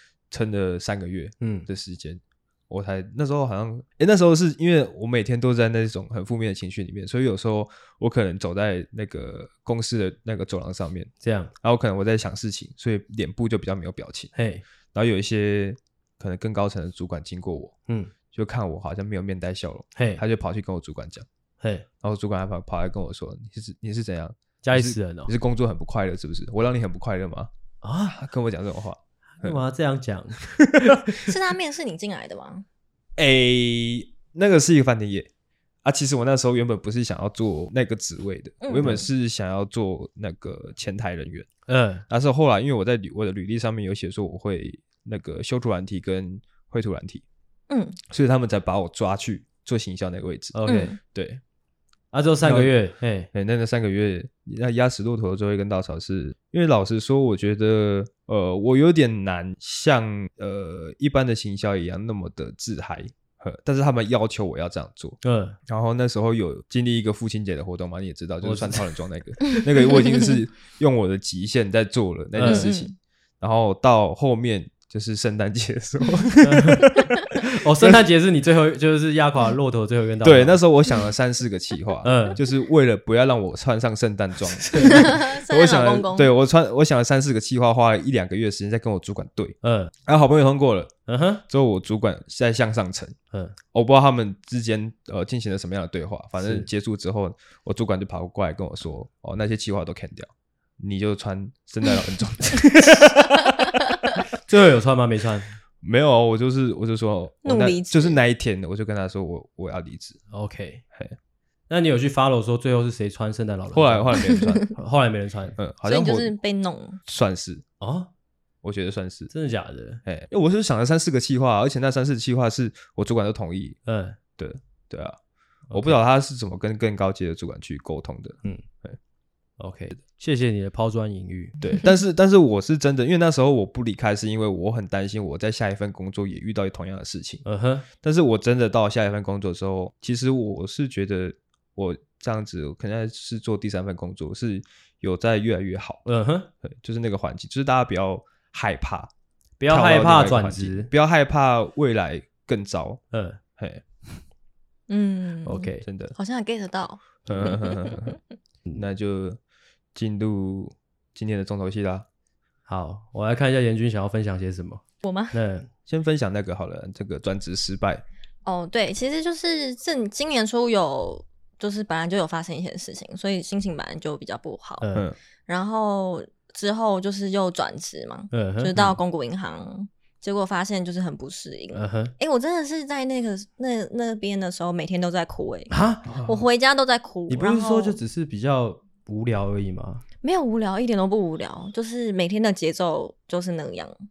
撑了三个月，嗯，的时间，我才那时候好像，诶，那时候是因为我每天都在那种很负面的情绪里面，所以有时候我可能走在那个公司的那个走廊上面，这样。然后可能我在想事情，所以脸部就比较没有表情，嘿，然后有一些可能更高层的主管经过我，嗯，就看我好像没有面带笑容，嘿他，就跑去跟我主管讲，嘿，然后主管还跑跑来跟我说，你是你是怎样？家里死人哦你。是工作很不快乐是不是？我让你很不快乐吗？啊， 他跟我讲这种话，干嘛这样 讲？是他面试你进来的吗？诶，那个是一个饭店业啊。其实我那时候原本不是想要做那个职位的，嗯我原本是想要做那个前台人员。嗯，但是后来因为我在履我的履历上面有写说我会那个修图软体跟绘图软体， 嗯所以他们才把我抓去做行销那个位置。哦 OK 嗯对，啊，之后三个月，嘿，哎，那那三个月，那压死骆驼的最后一根稻草是，因为老实说，我觉得呃，我有点难像呃一般的行销一样那么的自嗨。呃但是他们要求我要这样做，嗯，然后那时候有经历一个父亲节的活动嘛，你也知道，就我是知穿道超人装那个，那个我已经是用我的极限在做了那件事情。嗯然后到后面就是圣诞节的时候，嗯哦，圣诞节是你最后就是压垮骆驼最后一根稻草。对，那时候我想了三四个企划，嗯就是为了不要让我穿上圣诞装，圣我诞想老公了，公，对我穿，我想了三四个企划，花了一两个月时间在跟我主管对，嗯然后好不容易通过了，嗯哼之后我主管在向上层，嗯我不知道他们之间呃进行了什么样的对话，反是正结束之后，我主管就跑过来跟我说：“哦，那些计划都 can 掉，你就穿圣诞老人装。最后有穿吗？没穿。” 没有啊，我就是我就说，我怒那离职就是那一天，我就跟他说我我要离职。 OK， 嘿那你有去 follow 说最后是谁穿圣诞老人？后来后来没人 穿，来后来没人穿嗯，好所以像你我就是被弄。算是，哦，我觉得算是。真的假的？哎，因为我是想了三四个计划，而且那三四个计划是我主管都同意，嗯，对啊，我不知道他是怎么跟更高阶的主管去沟通的。嗯对， OK，谢谢你的抛砖引玉。对，但是但是我是真的，因为那时候我不离开，是因为我很担心我在下一份工作也遇到同样的事情。嗯哼，但是我真的到下一份工作之后，其实我是觉得我这样子，我现在是做第三份工作，是有在越来越好，嗯哼，对，就是那个环境，就是大家不要害怕，不不要害怕转职。不要害怕未来更糟，嗯嘿，嗯，OK，真 的，好像也 get 到，那就进入今天的重头戏啦。好，我来看一下严军想要分享些什么。我吗？那呃先分享那个好了，这个转职失败，哦，对，其实就是这今年初有，就是本来就有发生一些事情，所以心情本来就比较不好。嗯嗯，然后之后就是又转职嘛，嗯就是哼，到公股银行，结果发现就是很不适应。嗯哼，哎、我真的是在那个那那边的时候，每天都在哭哎、哈，我回家都在哭。啊你不然是说后就只是比较无聊而已吗？没有无聊，一点都不无聊，就是每天的节奏就是那样，